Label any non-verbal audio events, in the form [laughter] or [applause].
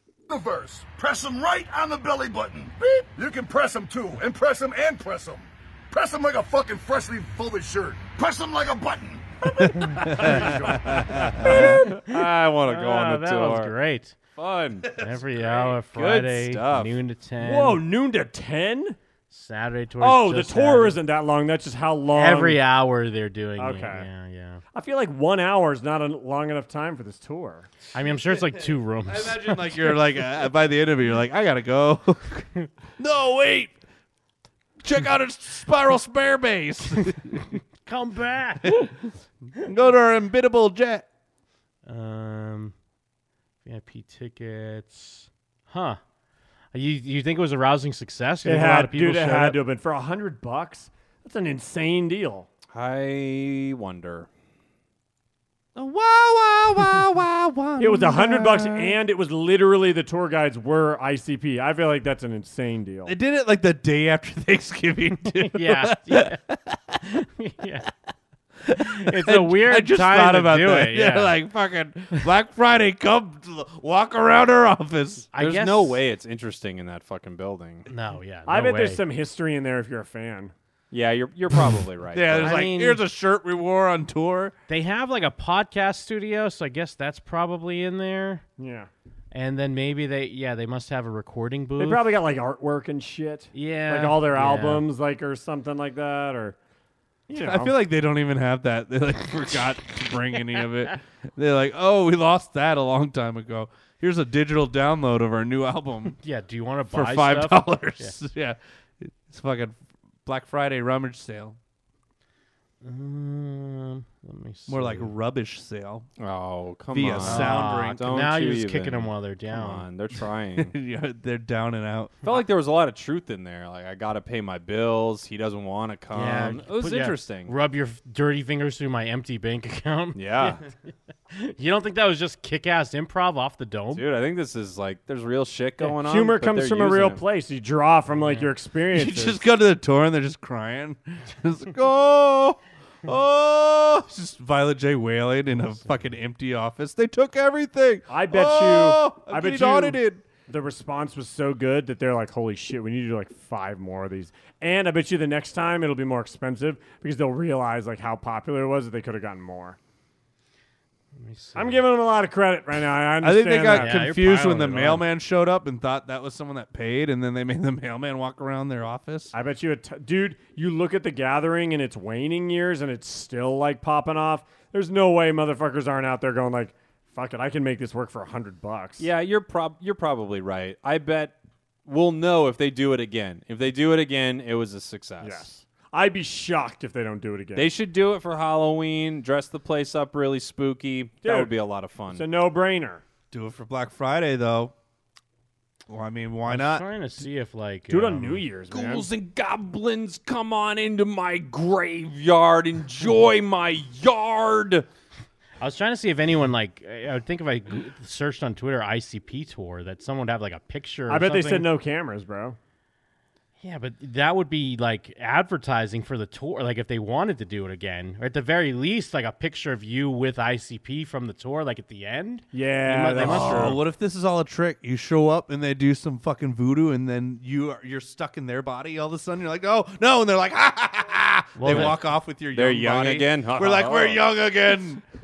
Universe. Press them right on the belly button. Beep. You can press them too. Impress them and press them. Press them like a fucking freshly folded shirt. Press them like a button. I want to go Ah, on the that tour. was great. Fun. Every hour, Friday, stuff. noon to ten. Whoa, noon to ten? Saturday tour. Oh, the tour isn't that long. That's just how long. every hour they're doing it. Okay. Yeah, yeah. I feel like one hour is not a long enough time for this tour. I mean, I'm sure it's like [laughs] two rooms. I imagine like you're like uh, by the end of it, you're like, I gotta go. no, wait. Check out its spiral spare base. [laughs] Come back. go to our imbitable jet. [laughs] um, VIP tickets. Huh. You you think it was a rousing success? You It think a lot had, of people dude, it showed had up? to have been for a hundred bucks. That's an insane deal. I wonder. Wow, wow, wow, wow, wow. It was a hundred bucks, and it was literally the tour guides were ICP. I feel like that's an insane deal. They did it like the day after [laughs] Thanksgiving, too. [laughs] [laughs] [laughs] yeah. Yeah. Yeah. [laughs] [laughs] It's a weird I just time thought to about do that. [laughs] it. Yeah. like fucking Black Friday. Come to the- walk around our office. I There's guess, no way it's interesting in that fucking building. No, yeah. I no bet way. there's some history in there if you're a fan. Yeah, you're you're probably [laughs] right. Yeah, there. there's I like mean- here's a shirt we wore on tour. They have like a podcast studio, so I guess that's probably in there. Yeah, And then maybe they, yeah, they must have a recording booth. they probably got like artwork and shit. yeah, like all their yeah. albums, like or something like that, or you know. I feel like they don't even have that. They like [laughs] forgot to bring any of it. They're like, oh, we lost that a long time ago. Here's a digital download of our new album [laughs] Yeah, do you want to for buy five stuff? dollars. [laughs] Yeah. it's fucking Black Friday rummage sale. Um, let me see. More like rubbish sale. Oh come Via on. sound Ah, rink. Don't now you you're just even. kicking them while they're Come down. [laughs] on, they're trying. Yeah, They're down and out. Felt like there was a lot of truth in there. Like I gotta pay my bills. He doesn't want to come. Yeah, it was um, put- yeah, interesting. Rub your f- dirty fingers through my empty bank account. Yeah, [laughs] You don't think that was just kick-ass improv off the dome? dude. I think this is like there's real shit going on. humor but comes they're from a using real it. place. You draw from [laughs] like your [laughs] You experiences. just go to the tour and they're just crying. [laughs] Just like, oh, oh. It's just Violet J. Whalen in a fucking empty office. They took everything. I bet you- Oh, I'm I bet getting you- audited. the response was so good that they're like, "Holy shit, we need to do like five more of these." And I bet you the next time it'll be more expensive because they'll realize like how popular it was that they could have gotten more. Let me see. I'm giving them a lot of credit right now. I I understand think they got that. Yeah, you're confused piling when the it on. mailman showed up and thought that was someone that paid, and then they made the [laughs] mailman walk around their office. I bet you, a t- dude. You look at the gathering and it's waning years, and it's still like popping off. There's no way motherfuckers aren't out there going like, "Fuck it, I can make this work for a hundred bucks." Yeah, you're prob you're probably right. I bet we'll know if they do it again. If they do it again, it was a success. Yes. I'd be shocked if they don't do it again. They should do it for Halloween, dress the place up really spooky. that Dude. would be a lot of fun. it's a no-brainer. Oh. Do it for Black Friday though. Well, I mean, why not? trying to see if like Do it um, on New Year's, man. Ghouls and goblins, come on into my graveyard. Enjoy my yard. I was trying to see if anyone like I would think if I g- searched on Twitter ICP tour that someone would have like a picture. or I bet they something. said no cameras, bro. Yeah, but that would be like advertising for the tour. Like if they wanted to do it again, or at the very least, like a picture of you with ICP from the tour, like at the end. Yeah, mu- they that's must- true. Oh, what if this is all a trick? You show up and they do some fucking voodoo, and then you are, you're stuck in their body. All of a sudden, you're like, oh no, and they're like, [laughs] ha ha ha. ha. Well, they then- walk off with your. They're young young body. again. Ha, We're ha, like, ha. we're young again.